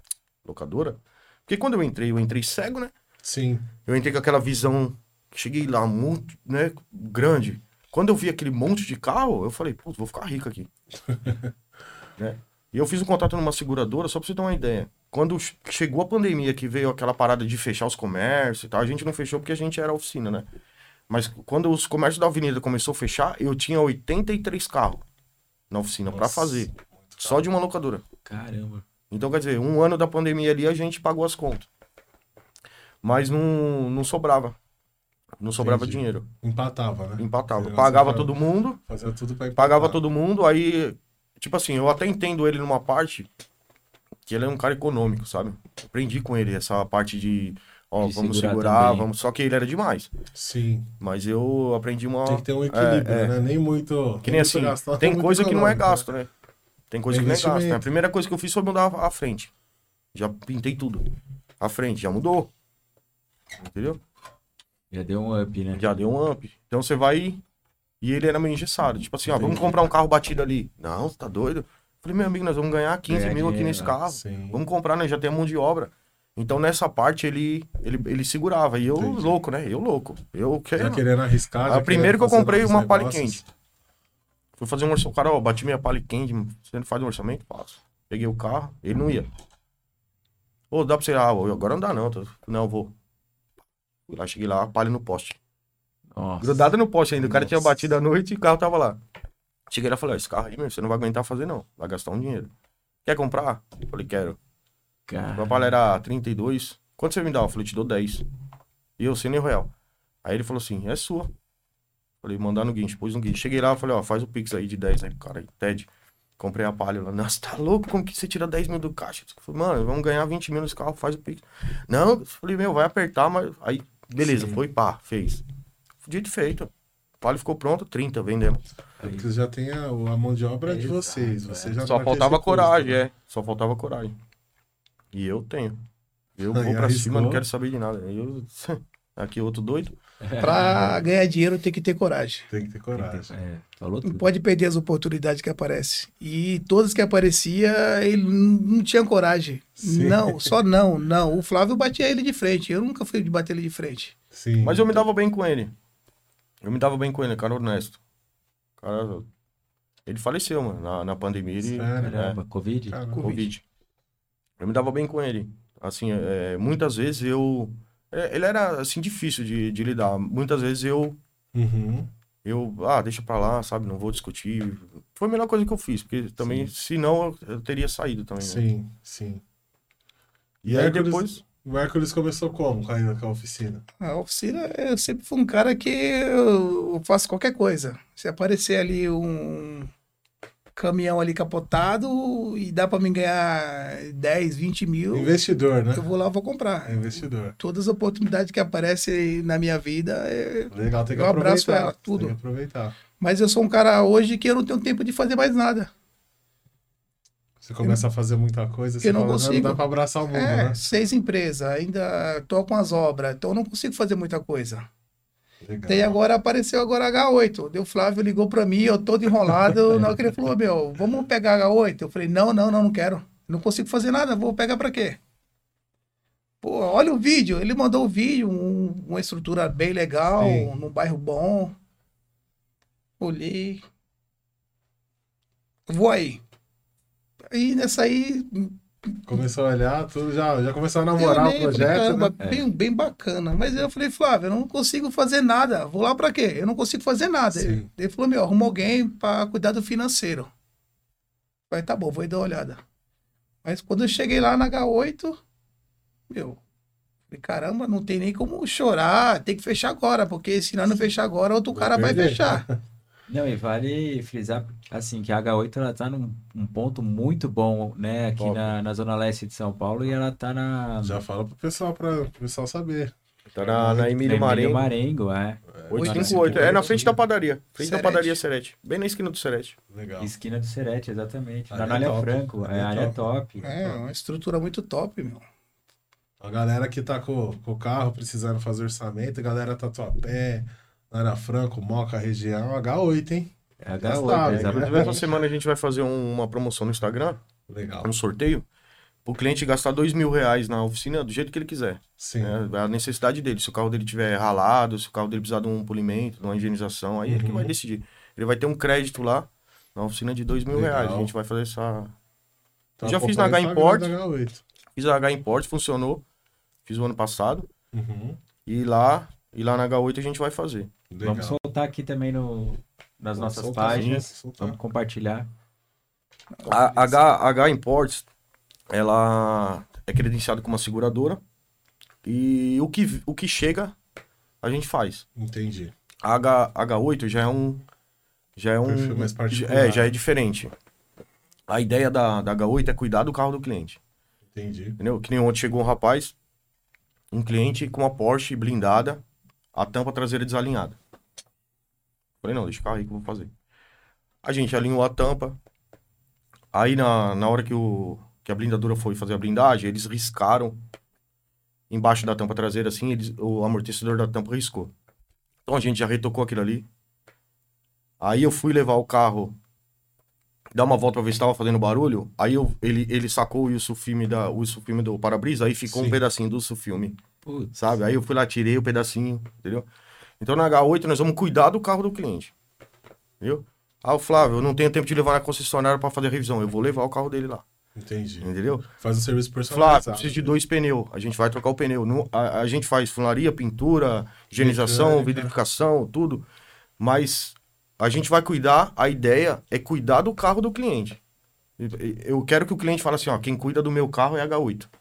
locadora. Porque quando eu entrei, eu entrei cego, né? Sim. Eu entrei com aquela visão, cheguei lá, muito, né, grande. Quando eu vi aquele monte de carro, eu falei, putz, vou ficar rico aqui. né? E eu fiz um contato numa seguradora, só pra você ter uma ideia. Quando ch- chegou a pandemia, que veio aquela parada de fechar os comércios e tal, a gente não fechou porque a gente era oficina, né? Mas quando os comércios da avenida começou a fechar, eu tinha 83 carros na oficina pra Nossa, tá. fazer. muito caro. Só de uma locadora. Caramba. Então, quer dizer, um ano da pandemia ali a gente pagou as contas. Mas não, não sobrava. Não sobrava Entendi. dinheiro. Empatava, né? Empatava. Nossa, Pagava cara. todo mundo, Fazia tudo pra empatar. pagava todo mundo, aí. Tipo assim, eu até entendo ele numa parte que ele é um cara econômico, sabe? Aprendi com ele essa parte de. Ó, De vamos segurar segurar, também. vamos. Só que ele era demais. Sim. Mas eu aprendi uma. Tem que ter um equilíbrio, é. né? Nem muito. Que nem muito assim, gastado, tem muito coisa que não é econômico, né? gasto, né? Tem coisa É que não é gasto. Né? A investimento. primeira coisa que eu fiz foi mudar a a frente. Já pintei tudo. A frente já mudou. Entendeu? Já deu um up, né? Já deu um amp. Então você vai. E ele era meio engessado. Tipo assim, ó, vamos comprar um carro batido ali. Não, você tá doido? Falei, meu amigo, nós vamos ganhar 15 Ganhar mil aqui dinheiro, nesse né? carro. Sim. Ah, Vamos comprar, né? Já tem a mão de obra. Então nessa parte ele, ele, ele segurava. E eu Entendi. louco, né? Eu louco. Eu Já quero. Tá querendo arriscar. Ah, já primeiro querendo que eu fazer comprei novos uma Pali negócios. Fui fazer um orçamento. Cara, ó, bati minha palha quente. Você não faz um orçamento? Faço. Peguei o carro, ele não ia. Ô, dá pra você ir lá? Ô, agora não dá não. tô- Não, vou. Fui lá, cheguei lá, palha no poste. um Nossa. Grudada no poste ainda. O cara tinha Nossa. batido à noite e o carro tava lá. Cheguei lá e falei, ó, esse carro aí, meu, você não vai aguentar fazer não. Vai gastar um dinheiro. Quer comprar? Falei, quero. Meu Cara. palha era 32. Quanto você me dá? Eu falei, te dou 10. E eu, sem nem real. Aí ele falou assim, é sua. Falei, mandar no guincho, pôs no guincho. Cheguei lá, falei, ó, faz o pix aí de 10. Aí, o cara, aí, Ted, comprei a palha. Lá, Nossa, tá louco? Como que você tira 10 mil do caixa? Eu falei, mano, vamos ganhar 20 mil nesse carro, faz o pix. Não, eu falei, meu, vai apertar, mas... Aí, beleza, Sim. foi, pá, fez. Dito e feito. O palha ficou pronto, 30, vendemos. É porque já tem a, a mão de obra de Exato, vocês. é. Você já Só tá faltava com esse coragem, custo, né? é. Só faltava coragem. E eu tenho. Eu vou Aí pra cima, arriscou. não quero saber de nada. Eu... Aqui outro doido. Para ganhar dinheiro tem que ter coragem. Tem que ter coragem. É, falou Não tudo. pode perder as oportunidades que aparecem. E todas que aparecia, ele n- não tinha coragem. Sim. Não, só não, não. O Flávio batia ele de frente. Eu nunca fui de bater ele de frente. Sim. Mas eu me dava bem com ele. Eu me dava bem com ele, cara honesto. Cara, ele faleceu, mano, na, na pandemia. Ele, Sério? é, Caramba, Covid? Caramba. Covid. Covid. Eu me dava bem com ele. Assim, é, muitas vezes eu... é, Ele era, assim, difícil de, de lidar. Muitas vezes eu... Uhum. Eu, ah, deixa pra lá, sabe? Não vou discutir. Foi a melhor coisa que eu fiz, porque também, se não, eu- eu teria saído também. né? Sim, sim. E aí Hércules- depois. O Hércules começou como, caindo com a oficina? A oficina, eu sempre fui um cara que eu faço qualquer coisa. Se aparecer ali um caminhão ali capotado e dá para mim ganhar 10, 20 mil, Investidor, né? eu vou lá, vou É comprar. investidor. Todas as oportunidades que aparecem na minha vida, eu- Legal, tem que Eu aproveitar. abraço ela, tudo. Tem que aproveitar. mas eu sou um cara hoje que eu não tenho tempo de fazer mais nada. Você começa a fazer muita coisa, você eu não fala, consigo. não dá pra abraçar o mundo, É, né? seis empresas, ainda tô com as obras, então eu não consigo fazer muita coisa. Legal. Daí agora apareceu agora a H8. Daí o Flávio ligou pra mim, eu todo enrolado, na hora que ele falou, meu, vamos pegar a H8? Eu falei, não, não, não, não quero. Não consigo fazer nada, vou pegar pra quê? Pô, olha o vídeo, ele mandou o vídeo, um- uma estrutura bem legal, Sim. num bairro bom. Olhei. Vou aí. Aí nessa aí, Começou a olhar tudo, já, já começou a eu namorar olhei, o falei, projeto. caramba, né? bem, bem bacana. Mas eu falei, Flávio, eu não consigo fazer nada. Vou lá pra quê? Eu não consigo fazer nada. Sim. Ele falou, meu, arruma alguém pra cuidar do financeiro. Falei, tá bom, vou ir dar uma olhada. Mas quando eu cheguei lá na H8, meu, falei, caramba, não tem nem como chorar, tem que fechar agora, porque se nós não fechar agora, outro Vai cara vai perder. fechar. Não, e vale frisar, assim, que a H8 ela tá num um ponto muito bom, né, aqui Top. na, na Zona Leste de São Paulo e ela tá na. Já fala pro pessoal, pra pro pessoal saber. Tá na, na na Emílio Emílio Marinho. Né, Marengo, é. 858. É na frente da padaria. Frente da Serete. padaria Serete. Bem na esquina do Serete. Legal. Esquina do Serete, exatamente. Na Área Anália top. Franco, é Área área top. É, uma estrutura muito top, meu. A galera que tá com, com o carro precisando fazer orçamento, a galera tá Tatuapé, Nara Franco, Moca, região, H8, hein? É Já H8, sabe, exatamente. né? Essa semana a gente vai fazer um- uma promoção no Instagram, Legal. um sorteio, pro cliente gastar dois mil reais na oficina do jeito que ele quiser. Sim. né? A necessidade dele. Se o carro dele tiver ralado, se o carro dele precisar de um polimento, de uma higienização, aí ele que Uhum. vai decidir. Ele vai ter um crédito lá na oficina de dois mil Legal. reais. A gente vai fazer essa. Então, Já pô, fiz na parece H Import. uma grana da H8. Fiz a H Import, funcionou. Fiz o ano passado. Uhum. E lá, e lá na H8 a gente vai fazer. Legal. assim, Vamos soltar aqui também no, nas Vamos nossas soltar, páginas. vamos soltar. Vamos compartilhar. A H, H Imports, ela é credenciada como uma seguradora e o que, o que chega, a gente faz. Entendi. A H, H8 já é um... Já é um... Perfil mais particular. É, já é diferente. A ideia da, da H8 é cuidar do carro do cliente, Entendi. entendeu? Que nem ontem chegou um rapaz, um cliente com uma Porsche blindada, a tampa traseira desalinhada. Falei, não, deixa o carro aí que eu vou fazer. A gente alinhou a tampa. Aí na, na hora que, o, que a blindadora foi fazer a blindagem, eles riscaram embaixo da tampa traseira, assim, eles, o amortecedor da tampa riscou. Então a gente já retocou aquilo ali. Aí eu fui levar o carro, dar uma volta pra ver se estava fazendo barulho. Aí eu, ele, ele sacou o filme da o filme do para-brisa, aí ficou Sim. um pedacinho do filme, Putz, sabe? Aí eu fui lá, tirei o pedacinho, entendeu? Então na H8 nós vamos cuidar do carro do cliente. Entendeu? Ah, o Flávio, eu não tenho tempo de levar na concessionária para fazer a revisão. Eu vou levar o carro dele lá, Entendi. entendeu? Faz o serviço personalizado. É. Flávio, precisa de dois pneus. A gente vai trocar o pneu. Não- a, a gente faz funilaria, pintura, higienização, Mecânica. vidrificação, tudo. Mas a gente vai cuidar, a ideia é cuidar do carro do cliente. E- e- Eu quero que o cliente fale assim, ó, quem cuida do meu carro é H8.